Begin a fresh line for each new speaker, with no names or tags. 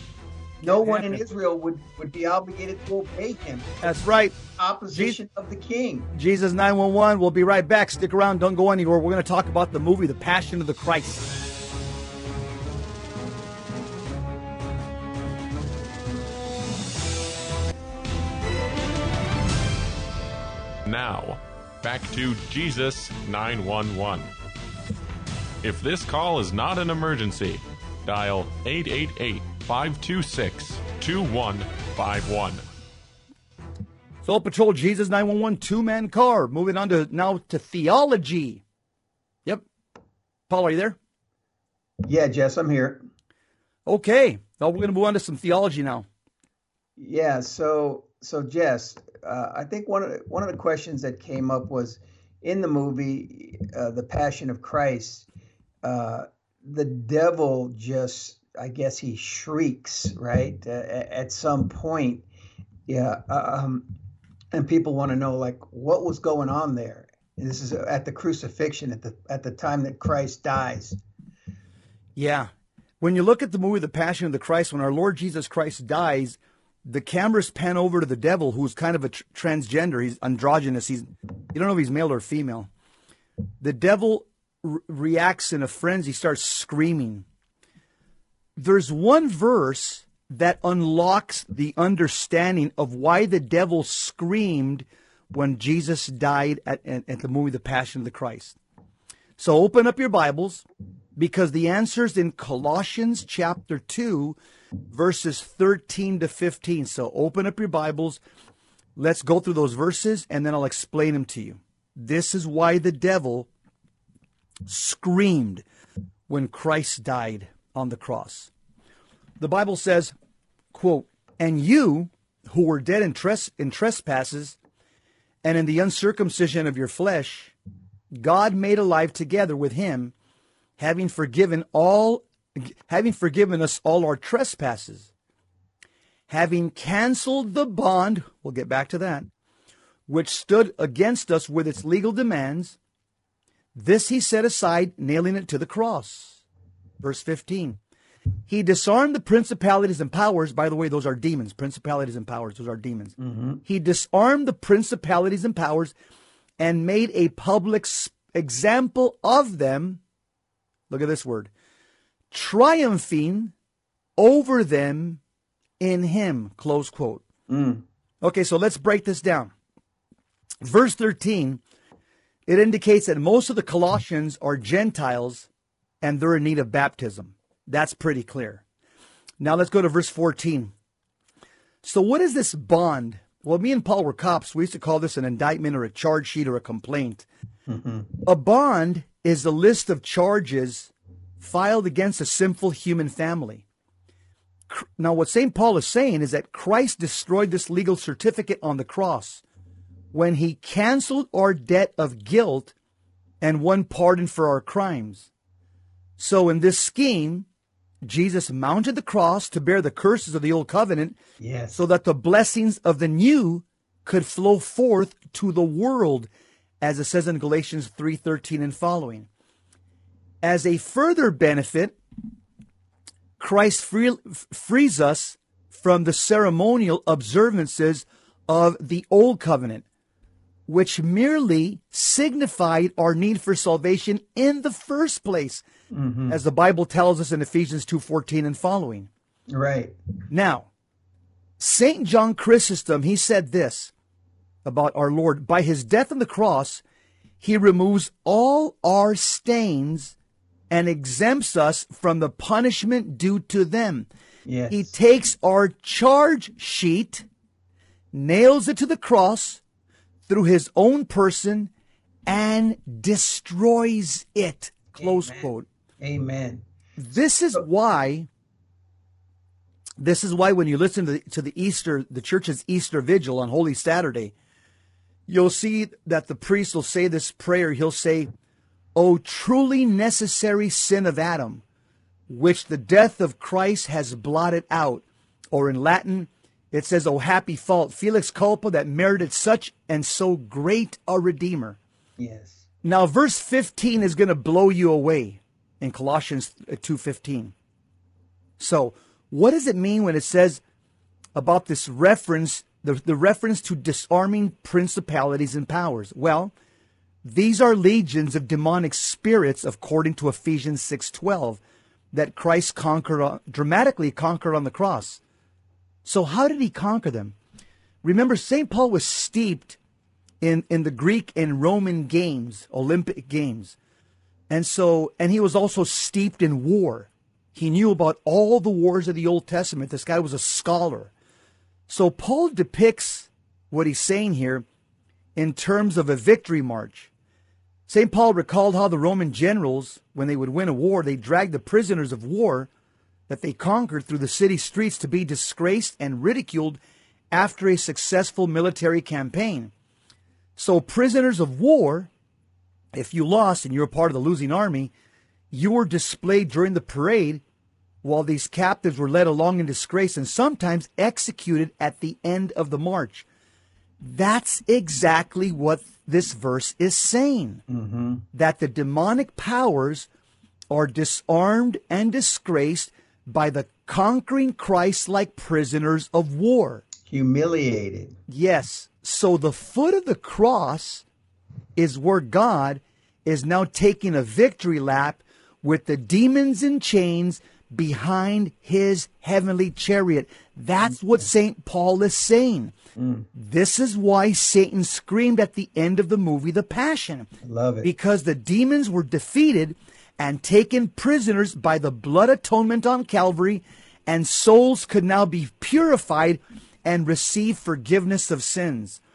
No one in Israel would, would be obligated to obey him.
That's right.
Opposition of the king.
Jesus 911. We'll be right back. Stick around. Don't go anywhere. We're going to talk about the movie, The Passion of the Christ.
Back to Jesus 911. If this call is not an emergency, dial 888 526 2151.
Soul Patrol Jesus 911 two man car. Moving on to now to theology. Yep. Paul, are you there?
Yeah, Jess, I'm here.
Okay. Now we're going to move on to some theology now.
Yeah. So, so Jess, uh, I think one of the, one of the questions that came up was in the movie, uh, The Passion of Christ. Uh, the devil just, I guess, he shrieks right uh, at some point. Yeah. Um, and people want to know like what was going on there. And this is at the crucifixion at the at the time that Christ dies.
Yeah. When you look at the movie The Passion of the Christ, when our Lord Jesus Christ dies, the cameras pan over to the devil, who's kind of a tr- transgender. He's androgynous. He's you don't know if he's male or female. The devil re- reacts in a frenzy, starts screaming. There's one verse that unlocks the understanding of why the devil screamed when Jesus died at, at, at the movie The Passion of the Christ. So open up your Bibles because the answer's in Colossians chapter 2, verses 13 to 15. So open up your Bibles. Let's go through those verses and then I'll explain them to you. This is why the devil screamed when Christ died on the cross. The Bible says, quote, and you who were dead in, tres- in trespasses and in the uncircumcision of your flesh, God made alive together with him, having forgiven all having forgiven us all our trespasses, having canceled the bond, we'll get back to that, which stood against us with its legal demands, this he set aside, nailing it to the cross. Verse 15. He disarmed the principalities and powers. By the way, those are demons. Principalities and powers, those are demons. Mm-hmm. He disarmed the principalities and powers and made a public example of them. Look at this word triumphing over them in him. Close quote.
Mm.
Okay, so let's break this down. Verse 13, it indicates that most of the Colossians are Gentiles and they're in need of baptism. That's pretty clear. Now let's go to verse 14. So, what is this bond? Well, me and Paul were cops. We used to call this an indictment or a charge sheet or a complaint.
Mm-hmm.
A bond is a list of charges filed against a sinful human family. Now, what St. Paul is saying is that Christ destroyed this legal certificate on the cross when he canceled our debt of guilt and won pardon for our crimes. So, in this scheme, Jesus mounted the cross to bear the curses of the old covenant
Yes.
so that the blessings of the new could flow forth to the world as it says in Galatians 3:13 and following. As a further benefit, Christ free, frees us from the ceremonial observances of the old covenant, which merely signified our need for salvation in the first place, mm-hmm. as the Bible tells us in Ephesians 2:14 and following.
Right.
Now, St. John Chrysostom, he said this about our Lord by his death on the cross, he removes all our stains and exempts us from the punishment due to them.
Yes.
He takes our charge sheet, nails it to the cross through his own person, and destroys it. Close
Amen.
quote.
Amen.
This is why. This is why when you listen to the, to the Easter, the church's Easter vigil on Holy Saturday, you'll see that the priest will say this prayer. He'll say, "O truly necessary sin of Adam, which the death of Christ has blotted out," or in Latin, It says, Oh, happy fault, Felix culpa that merited such and so great a redeemer.
Yes.
Now, verse 15 is going to blow you away in Colossians uh, 2.15. So, what does it mean when it says about this reference, the, the reference to disarming principalities and powers? Well, these are legions of demonic spirits, according to Ephesians 6.12, that Christ conquered, dramatically conquered on the cross. So how did he conquer them? Remember, St. Paul was steeped in, in the Greek and Roman games, Olympic games. And so, and he was also steeped in war. He knew about all the wars of the Old Testament. This guy was a scholar. So Paul depicts what he's saying here in terms of a victory march. St. Paul recalled how the Roman generals, when they would win a war, they dragged the prisoners of war that they conquered through the city streets to be disgraced and ridiculed after a successful military campaign. So, prisoners of war, if you lost and you were part of the losing army, you were displayed during the parade while these captives were led along in disgrace and sometimes executed at the end of the march. That's exactly what this verse is saying
Mm-hmm.
that the demonic powers are disarmed and disgraced by the conquering Christ like prisoners of war.
Humiliated.
Yes. So the foot of the cross is where God is now taking a victory lap with the demons in chains behind his heavenly chariot. That's what St. Paul is saying. This is why Satan screamed at the end of the movie The Passion.
Love it.
Because the demons were defeated and taken prisoners by the blood atonement on Calvary, and souls could now be purified and receive forgiveness of sins.